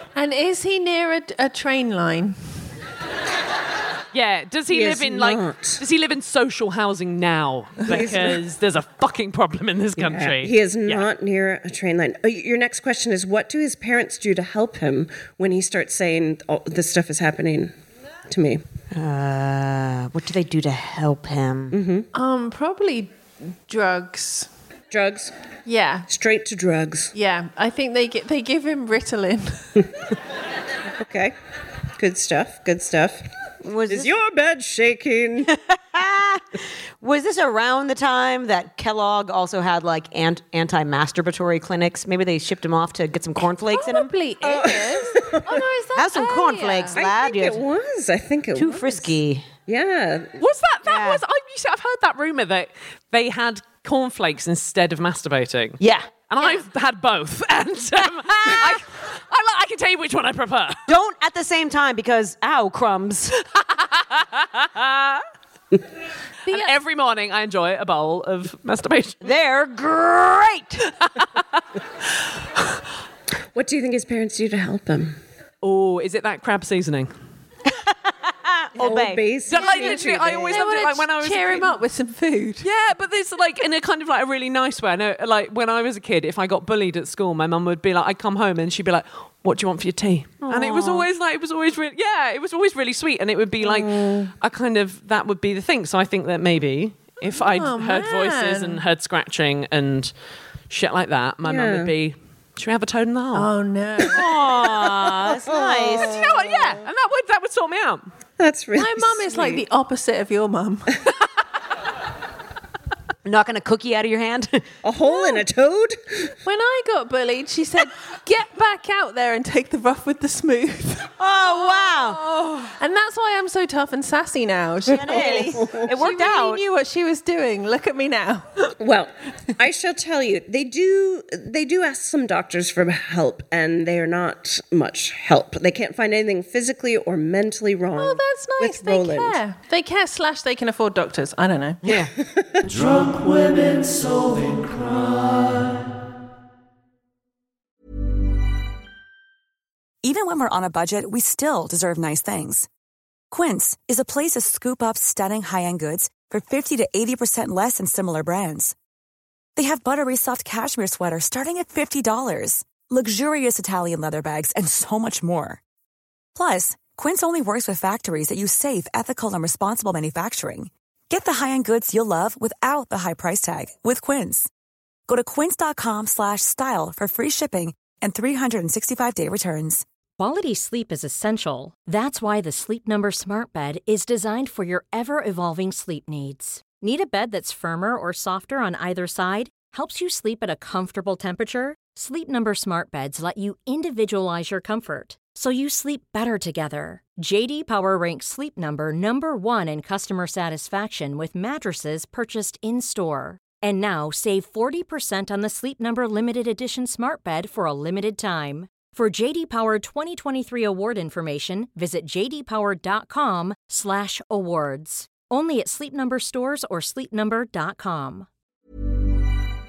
And is he near a, a train line? Yeah. Does he, He live is in like? not. Does he live in social housing now? He is Because there's a fucking problem in this country. Yeah, uh, he is not near a train line. Uh, Your next question is what do his parents do to help him when he starts saying oh, this stuff is happening to me? Uh, what do they do to help him? Mm-hmm. Um, probably drugs. Drugs. Yeah. Straight to drugs. Yeah, I think they gi- they give him Ritalin. Okay. Good stuff. Good stuff. Was is your bed shaking? Was this around the time that Kellogg also had like ant- anti-masturbatory clinics? Maybe they shipped him off to get some cornflakes in him. Probably it is. Oh no, is that Have some earlier? cornflakes, I lad. think it You're was. I think it too was. frisky. Yeah. Was that that was? I, you see, I've heard that rumor that they had cornflakes instead of masturbating. Yeah. And I've had both, and um, I, I, like- I can tell you which one I prefer. Don't at the same time because ow crumbs. And every morning, I enjoy a bowl of masturbation. They're great. Oh, What do you think his parents do to help him? Oh, is it that crab seasoning? Old Bay. Old Bay So, like, seasoning. literally, I always They loved it. want Like to when I was a cheer him kid. up with some food. Yeah, but there's like in a kind of like a really nice way. I know, like when I was a kid, if I got bullied at school, my mum would be like, I'd come home and she'd be like, "What do you want for your tea?" And it was always like, it was always really, yeah, it was always really sweet, and it would be like a kind of that would be the thing. So I think that maybe if I'd heard voices man. and heard scratching and shit like that, my mum Yeah. would be, "Should we have a toad in the hole?" Oh no. Aww, That's nice. you Oh. know what? Yeah, and that would that would sort me out. That's really. My mum is like the opposite of your mum. Knocking a cookie out of your hand. a hole in a toad. When I got bullied, she said, "Get back out there and take the rough with the smooth." oh wow. And that's why I'm so tough and sassy now. She, Really? It worked she really out. knew what she was doing. Look at me now. Well, I shall tell you, they do they do ask some doctors for help, and they are not much help. They can't find anything physically or mentally wrong. Oh, that's nice. With They Roland. care. They care. Slash, they can afford doctors. I don't know. Yeah. Drunk women solving crime. Even when we're on a budget, we still deserve nice things. Quince is a place to scoop up stunning high end goods for 50 to 80% less than similar brands. They have buttery soft cashmere sweaters starting at $50, luxurious Italian leather bags, and so much more. Plus, Quince only works with factories that use safe, ethical, and responsible manufacturing. Get the high-end goods you'll love without the high price tag with Quince. Go to quince.com/style slash style for free shipping and 365-day returns. Quality sleep is essential. That's why the Sleep Number Smart Bed is designed for your ever evolving sleep needs. Need a bed that's firmer or softer on either side? Helps you sleep at a comfortable temperature? Sleep Number Smart Beds let you individualize your comfort so you sleep better together. JD Power ranks Sleep Number number 1 in customer satisfaction with mattresses purchased in-store. And now save 40% on the Sleep Number limited edition Smart Bed for a limited time. For JD Power 2023 award information, visit jdpower.com/awards. Only at Sleep Number stores or sleepnumber.com.